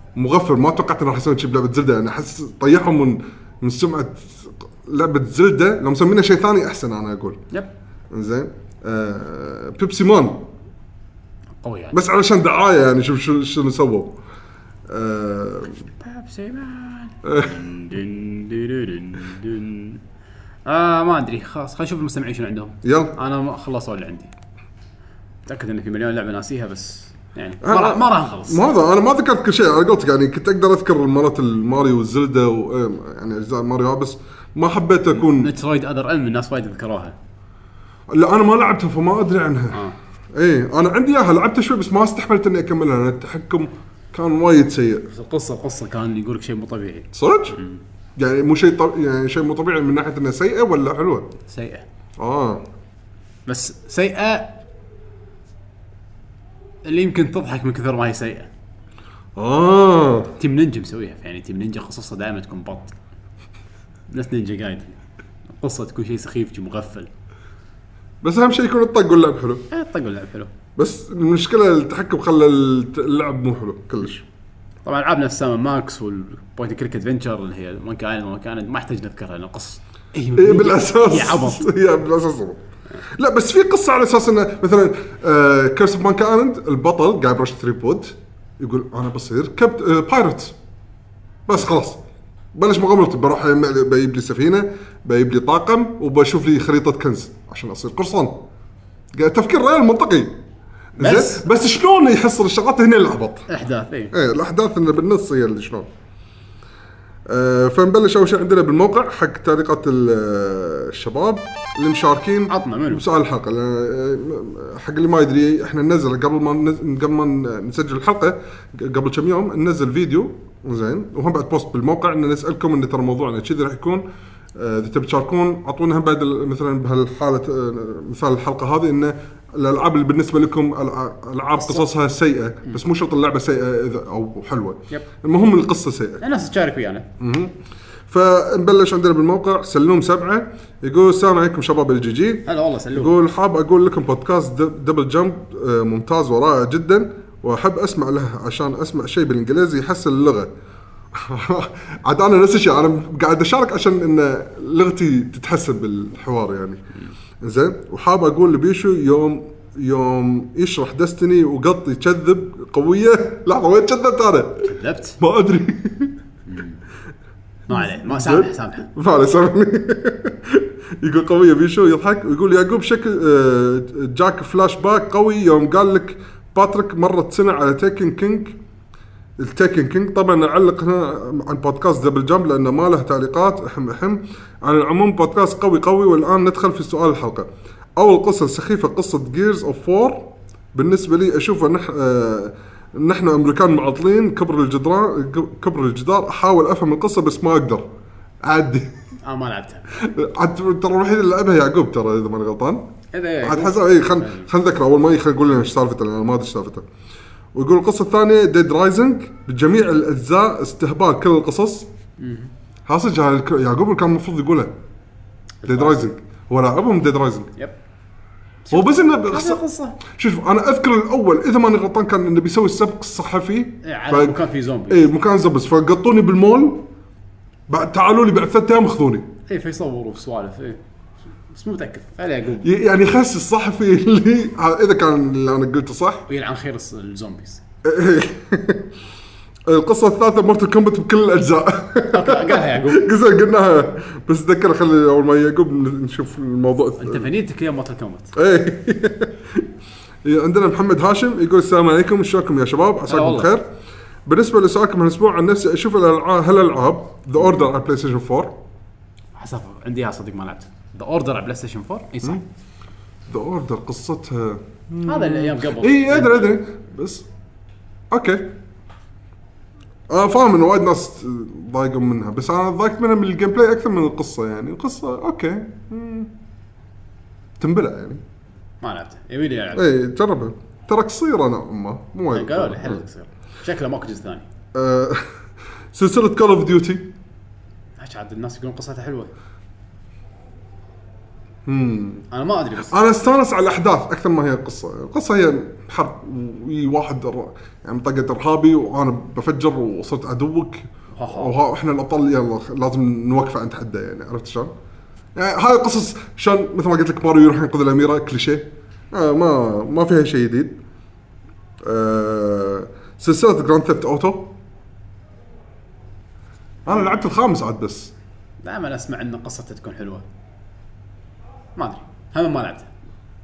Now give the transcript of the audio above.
مغفل ما توقعت انه راح يسوون شيء بلعبه زلده انا احس طيحهم من من سمعه لعبه زلده لو مسمينها شيء ثاني احسن انا اقول يب زين آه بيبسي مان قوي يعني بس علشان دعايه يعني شوف شو شنو سووا آه بيبسي مان دن دن دن دن. آه ما ادري خلاص خلينا نشوف المستمعين شنو عندهم يلا انا ما خلصوا اللي عندي متاكد ان في مليون لعبه ناسيها بس يعني ما أنا- راح ما راح نخلص ما هذا انا ما ذكرت كل شيء على قولتك يعني كنت اقدر اذكر مرات الماريو والزلده و- آه، يعني اجزاء ماريو بس ما حبيت اكون مترويد اذر علم الناس وايد ذكروها لا انا ما لعبتها فما ادري عنها آه. ايه انا عندي اياها لعبتها شوي بس ما استحملت اني اكملها لان التحكم كان وايد سيء بس القصه القصه كان يقول لك شيء مو طبيعي صدق؟ يعني مو شيء طب... يعني شيء مو طبيعي من ناحيه انها سيئه ولا حلوه؟ سيئه اه بس سيئه اللي يمكن تضحك من كثر ما هي سيئه اه تيم نينجا مسويها يعني تيم نينجا قصصها دائما تكون بط نفس نينجا جايد القصه تكون شيء سخيف شيء مغفل بس اهم شيء يكون الطق واللعب حلو إيه، طق اللعب حلو بس المشكله التحكم خلى الت- اللعب مو حلو كلش طبعا العاب نفس سام ماكس والبوينت كليك ادفنشر اللي هي مونكي ايلاند وما كانت ما يحتاج نذكرها لان القصه إيه بالاساس هي عبط هي بالاساس عبط. لا بس في قصه على اساس انه مثلا كيرس اوف مانك ايلاند البطل قاعد يرش ثري بوت يقول انا بصير كابت بايرت بس خلاص بلش مغامرتي بروح أجمع لي- بجيب لي سفينه بجيب لي طاقم وبشوف لي خريطه كنز عشان اصير قرصان قاعد تفكير غير منطقي بس- زين؟ بس شلون يحصل الشغلات هنا العبط الاحداث اي ايه الاحداث اللي بالنص هي اللي شلون آه فنبلش اول شيء عندنا بالموقع حق تعليقات ال- آه، الشباب اللي مشاركين عطنا منو؟ بسؤال الحلقه لأن، آه، حق اللي ما يدري احنا ننزل قبل ما ننز- قبل ما ن- نسجل الحلقه قبل كم يوم ننزل فيديو زين وهم بعد بوست بالموقع ان نسالكم ان ترى موضوعنا كذي راح يكون آه، اذا تبي تشاركون اعطونا هم بعد ال- مثلا بهالحاله آه، مثال الحلقه هذه انه الالعاب اللي بالنسبه لكم ألع- العاب قصصها سيئه بس مو شرط اللعبه سيئه إذا- او حلوه يب. المهم القصه سيئه الناس تشارك ويانا فنبلش عندنا بالموقع سلوم سبعه يقول السلام عليكم شباب الجي جي هلا والله سلوك يقول حاب اقول لكم بودكاست دب- دبل جمب آه، ممتاز ورائع جدا واحب اسمع له عشان اسمع شيء بالانجليزي يحسن اللغه عاد انا نفس الشيء انا قاعد اشارك عشان ان لغتي تتحسن بالحوار يعني زين وحاب اقول لبيشو يوم يوم يشرح دستني وقط يكذب قويه لحظه وين كذبت انا؟ كذبت ما ادري ما عليه ما سامح سامح فعلا سامحني يقول قوية بيشو يضحك ويقول يعقوب شكل آه، جاك فلاش باك قوي يوم قال لك باتريك مرت سنة على تيكن كينج التيكن كينج طبعا اعلق هنا عن بودكاست دبل جمب لانه ما له تعليقات احم احم على العموم بودكاست قوي قوي والان ندخل في سؤال الحلقه اول قصه سخيفه قصه جيرز اوف 4 بالنسبه لي اشوفها نح آه نحن امريكان معطلين كبر الجدران كبر الجدار احاول افهم القصه بس ما اقدر عادي اه ما لعبتها عاد ترى الوحيد اللي لعبها يعقوب ترى اذا ماني غلطان هذا عاد حسب اي خل خل نذكره اول ما يخل يقول لنا ايش سالفته لان أنا ما ادري ايش سالفته ويقول القصه الثانيه ديد رايزنج بجميع الاجزاء استهبال كل القصص ها صدق هذا الك- يعقوب اللي كان المفروض يقوله ديد رايزنج هو لاعبهم ديد رايزنج يب هو بس انه هذه بخص- قصه شوف انا اذكر الاول اذا ماني غلطان كان انه بيسوي السبق الصحفي إيه، ف- على مكان في زومبي اي إيه، مكان زبس فقطوني بالمول بعد تعالوا لي بعد ثلاث ايام خذوني اي إيه، فيصوروا سوالف اي بس مو متاكد خليه يعقوب ي- يعني خس الصحفي اللي اذا كان اللي انا قلته صح ويلعن خير الس- الزومبيز القصه الثالثه مورتل كومبات بكل الاجزاء قالها يعقوب قصه قلناها بس ذكر خلي اول ما يعقوب نشوف الموضوع انت فنيتك اليوم مالت الكومنت ايه إيه، عندنا محمد هاشم يقول السلام عليكم شلونكم يا شباب هلا عساكم والله. بخير بالنسبه لسؤالكم هالاسبوع عن نفسي اشوف الالعاب هالالعاب ذا اوردر على بلاي ستيشن 4 حسب عندي اياها صدق ما لعبت ذا اوردر على بلاي ستيشن 4 اي صح ذا اوردر قصتها هذا الايام قبل اي ادري ادري إيه، بس اوكي انا فاهم ان وايد ناس ضايقوا منها بس انا ضايقت منها من الجيم بلاي اكثر من القصه يعني القصه اوكي مم. تنبلع يعني ما لعبته يبي لي العب اي جربها ترى قصيره نوعا ما مو وايد قالوا لي حلقه تصير شكله ماكو جزء ثاني آه، سلسله كول اوف ديوتي هاش عاد الناس يقولون قصتها حلوه انا ما ادري بس انا استانس على الاحداث اكثر ما هي القصه، القصه هي حرب وي واحد ر- يعني طقت ارهابي وانا بفجر وصرت عدوك ها ها. وها احنا الابطال يلا خ- لازم نوقفه عند حده يعني عرفت شلون؟ يعني هاي القصص شلون مثل ما قلت لك ماريو يروح ينقذ الاميره كليشيه آه ما ما فيها شيء جديد. آه سلسله جراند ثيفت اوتو انا لعبت الخامس عاد بس دائما اسمع ان قصته تكون حلوه ما ادري هم ما لعبته